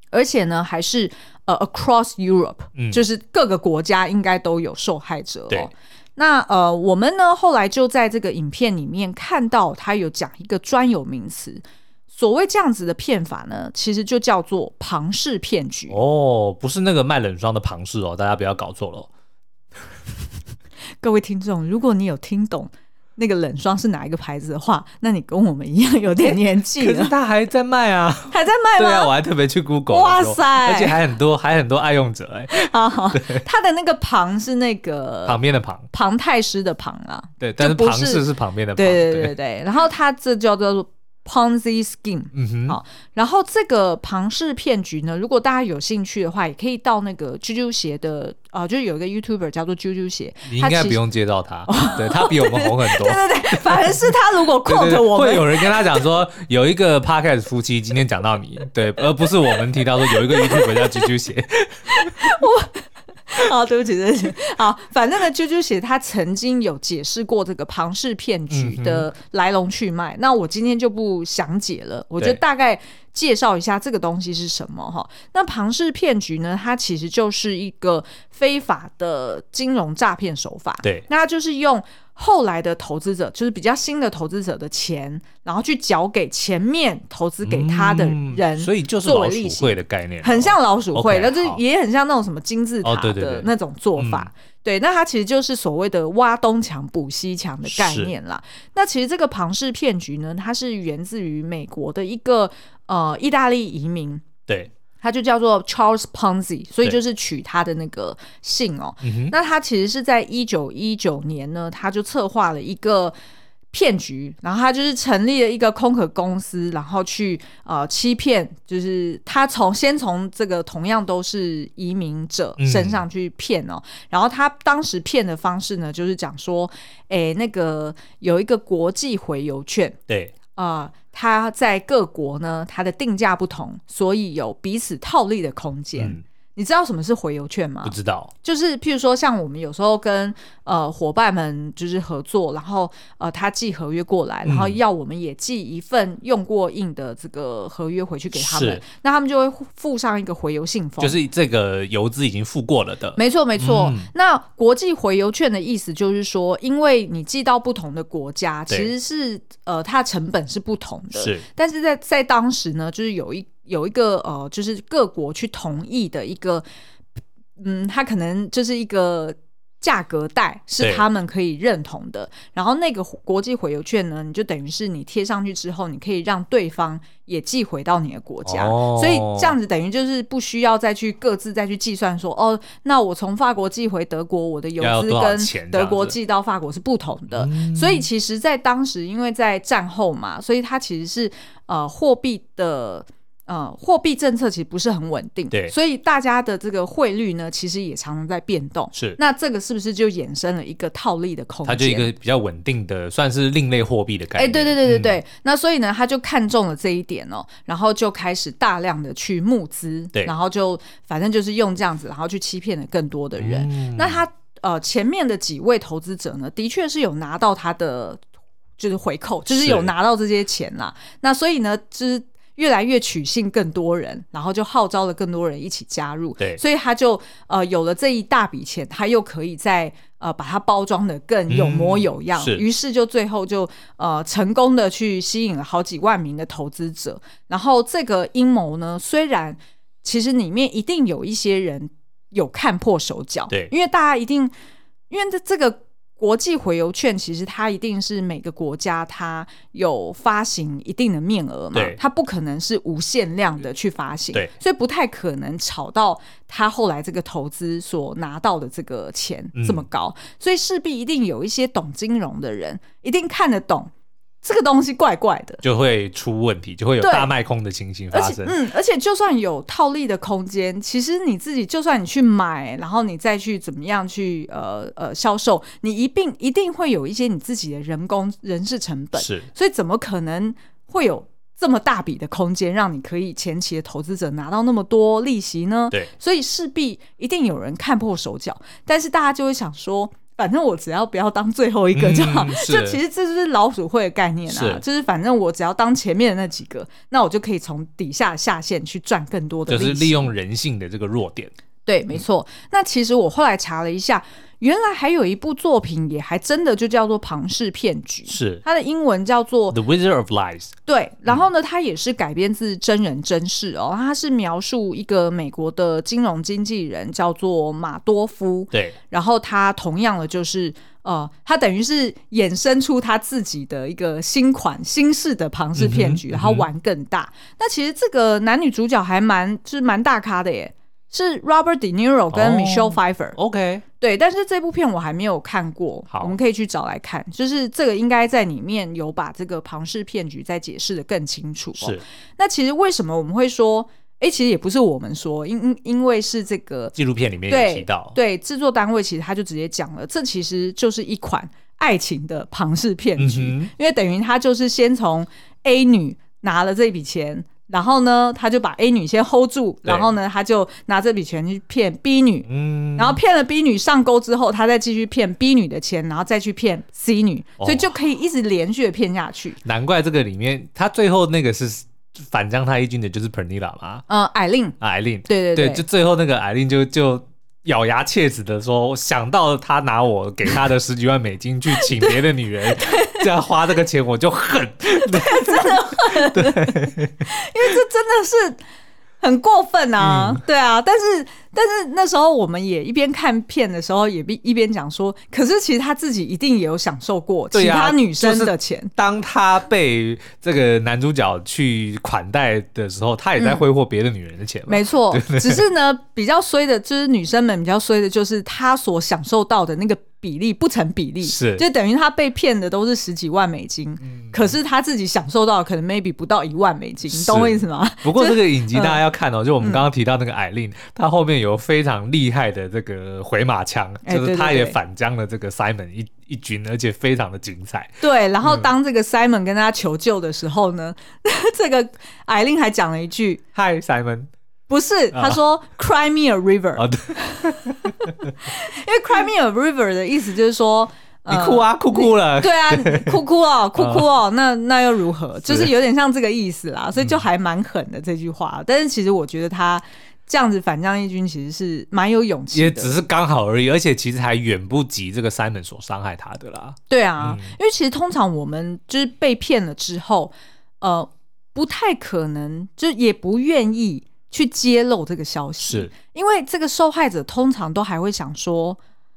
而且呢还是呃 across Europe，、嗯就是各个国家应该都有受害者对哦。那呃，我们呢后来就在这个影片里面看到他有讲一个专有名词，所谓这样子的骗法呢，其实就叫做庞氏骗局。哦，不是那个卖冷霜的庞氏哦，大家不要搞错了哦。各位听众，如果你有听懂那个冷霜是哪一个牌子的话，那你跟我们一样有点年纪 可是了，他还在卖啊。 还在卖对吗？啊，我还特别去 Google，哇的时候塞而且还很多，还很多爱用者哎、 好好，它的那个庞是那个旁边的旁，庞太师的庞啊，对，但是不旁是氏是旁边的旁，对对对对，对，然后它这叫做 Ponzi scheme。嗯哼，好然后这个庞氏骗局呢，如果大家有兴趣的话，也可以到那个啾啾鞋的啊、呃就是有一个 YouTuber 叫做啾啾鞋，你他应该其不用介绍他，对他比我们红很 多。对对对，反而是他如果 对对 quote 对我会们，有人跟他讲说，有一个 podcast 夫妻今天讲到你，对，而不是我们提到说有一个 YouTube 叫啾 啾鞋，好，哦对不起，对不起。好，反正呢，啾啾写他曾经有解释过这个庞氏骗嗯局的来龙去脉。那我今天就不详解了，我就对大概介绍一下这个东西是什么哈。那庞氏骗局呢，它其实就是一个非法的金融诈骗手法。对那它就是用。后来的投资者就是比较新的投资者的钱，然后去缴给前面投资给他的嗯人，所以就是作为老鼠利息会的概念，哦很像老鼠会， OK，那就是好也很像那种什么金字哦塔对对嗯对的那种做法。对，那它其实就是所谓的挖东墙补西墙的概念啦。那其实这个庞氏骗局呢，它是源自于美国的一个呃意大利移民，对，他就叫做 Charles Ponzi，所以对就是取他的那个姓哦。嗯哼，那他其实是在一九一九年呢，他就策划了一个骗局，然后他就是成立了一个空壳公司，然后去呃欺骗，就是他从先从这个同样都是移民者嗯身上去骗哦，然后他当时骗的方式呢，就是讲说，诶，那个有一个国际回邮券，对，啊，它在各国呢，它的定价不同，所以有彼此套利的空间。嗯，你知道什么是回邮券吗？不知道，就是譬如说，像我们有时候跟呃伙伴们就是合作，然后呃他寄合约过来，嗯然后要我们也寄一份用过印的这个合约回去给他们是，那他们就会附上一个回邮信封。就是这个邮资已经付过了的，没错，没错。嗯那国际回邮券的意思就是说，因为你寄到不同的国家，其对实是呃，它的成本是不同的。是但是在在当时呢，就是有一有一个呃，就是各国去同意的一个，嗯，它可能就是一个价格带是对他们可以认同的。然后那个国际回邮券呢，你就等于是你贴上去之后，你可以让对方也寄回到你的国家，哦所以这样子等于就是不需要再去各自再去计算说，哦，那我从法国寄回德国，我的邮要资多少钱跟这德样国子嗯寄到法国是不同的。所以其实，在当时，因为在战后嘛，所以它其实是呃货币的呃，货币政策其实不是很稳定，对所以大家的这个汇率呢，其实也常常在变动。是那这个是不是就衍生了一个套利的空间？它就一个比较稳定的，算是另类货币的概哎，念。嗯对对对对对，那所以呢，他就看中了这一点哦，然后就开始大量的去募资，对然后就反正就是用这样子，然后去欺骗了更多的人。嗯那他呃前面的几位投资者呢，的确是有拿到他的就是回扣，就是是有拿到这些钱啦。那所以呢，就是越来越取信更多人，然后就号召了更多人一起加入。对所以他就呃有了这一大笔钱，他又可以再呃把它包装的更有模有样，嗯是于是就最后就呃成功的去吸引了好几万名的投资者。然后这个阴谋呢，虽然其实里面一定有一些人有看破手脚，对因为大家一定因为这这个。国际回邮券其实它一定是每个国家它有发行一定的面额嘛对，它不可能是无限量的去发行，对所以不太可能炒到他后来这个投资所拿到的这个钱嗯这么高，所以势必一定有一些懂金融的人一定看得懂这个东西怪怪的，就会出问题，就会有对大卖空的情形而发且生。嗯，而且就算有套利的空间，其实你自己就算你去买，然后你再去怎么样去呃呃销售，你一并一定会有一些你自己的人工人事成本，是所以怎么可能会有这么大笔的空间，让你可以前期的投资者拿到那么多利息呢？对，所以势必一定有人看破手脚，但是大家就会想说。反正我只要不要当最后一个就好，嗯是这其实这就是老鼠会的概念啊，是就是反正我只要当前面的那几个，那我就可以从底下下线去赚更多的就利息。是利用人性的这个弱点。对，没错。那其实我后来查了一下，原来还有一部作品也还真的就叫做《庞氏骗局》，是它的英文叫做 The Wizard of Lies，对，然后呢，它也是改编自真人真事哦，它是描述一个美国的金融经纪人叫做马多夫，对，然后他同样的就是呃，他等于是衍生出他自己的一个新款新式的庞氏骗局，嗯哼然后玩更大。那其实这个男女主角还蛮就是蛮大咖的耶。是 Robert De Niro 跟哦 Michelle Pfeiffer，、 OK，对，但是这部片我还没有看过，好我们可以去找来看。就是这个应该在里面有把这个庞氏骗局再解释的更清楚、哦。是那其实为什么我们会说？诶，其实也不是我们说，因因因为是这个纪录片里面有提对到，对制作单位，其实他就直接讲了，这其实就是一款爱情的庞氏骗嗯局，哼，因为等于他就是先从 A 女拿了这笔钱。然后呢，他就把 A 女先 hold 住，对然后呢，他就拿这笔钱去骗 B 女，嗯，然后骗了 B 女上钩之后，他再继续骗 B 女的钱，然后再去骗 C 女，哦所以就可以一直连续的骗下去。难怪这个里面他最后那个是反将他一军的，就是 Pernilla 嘛，呃，艾令，啊艾琳，对对对，就最后那个艾琳就就。咬牙切齿的说：“想到他拿我给他的十几万美金去请别的女 人，这样花这个钱，我就恨。这真的是很过分啊！嗯对啊，但是但是那时候我们也一边看片的时候，也一一边讲说，可是其实他自己一定也有享受过对其啊他女生就是的钱。当他被这个男主角去款待的时候，他也在挥霍别的女人的钱嘛。没错，只是呢，比较衰的，就是女生们比较衰的，就是她所享受到的那个比例不成比例，是嗯就等于她被骗的都是十几万美金，可是她自己享受到的可能 maybe 不到一万美金，你懂我意思吗？不过这个嗯影集大家要看哦，就我们刚刚提到那个艾琳，她后面有非常厉害的这个回马枪，哎就对是对她也对反将了这个 Simon 一一军，而且非常的精彩。对，然后当这个 Simon 跟他求救的时候呢，这个艾琳还讲了一句。嗨，Simon，嗯不是，啊他说 “Cry me a river”，、啊对因为 “Cry me a river” 的意思就是说，你呃哭啊，哭哭 了，对啊，哭哭哦，哭哭啊哦，那那又如何？就是有点像这个意思嗯啦，所以就还蛮狠的这句话。但是其实我觉得他这样子反将一军，其实是蛮有勇气也的只。是刚好而已，而且其实还远不及这个 Simon 所伤害他的啦。对啊，嗯因为其实通常我们就是被骗了之后，呃，不太可能，就也不愿意去揭露这个消息，是因为这个受害者通常都还会想说，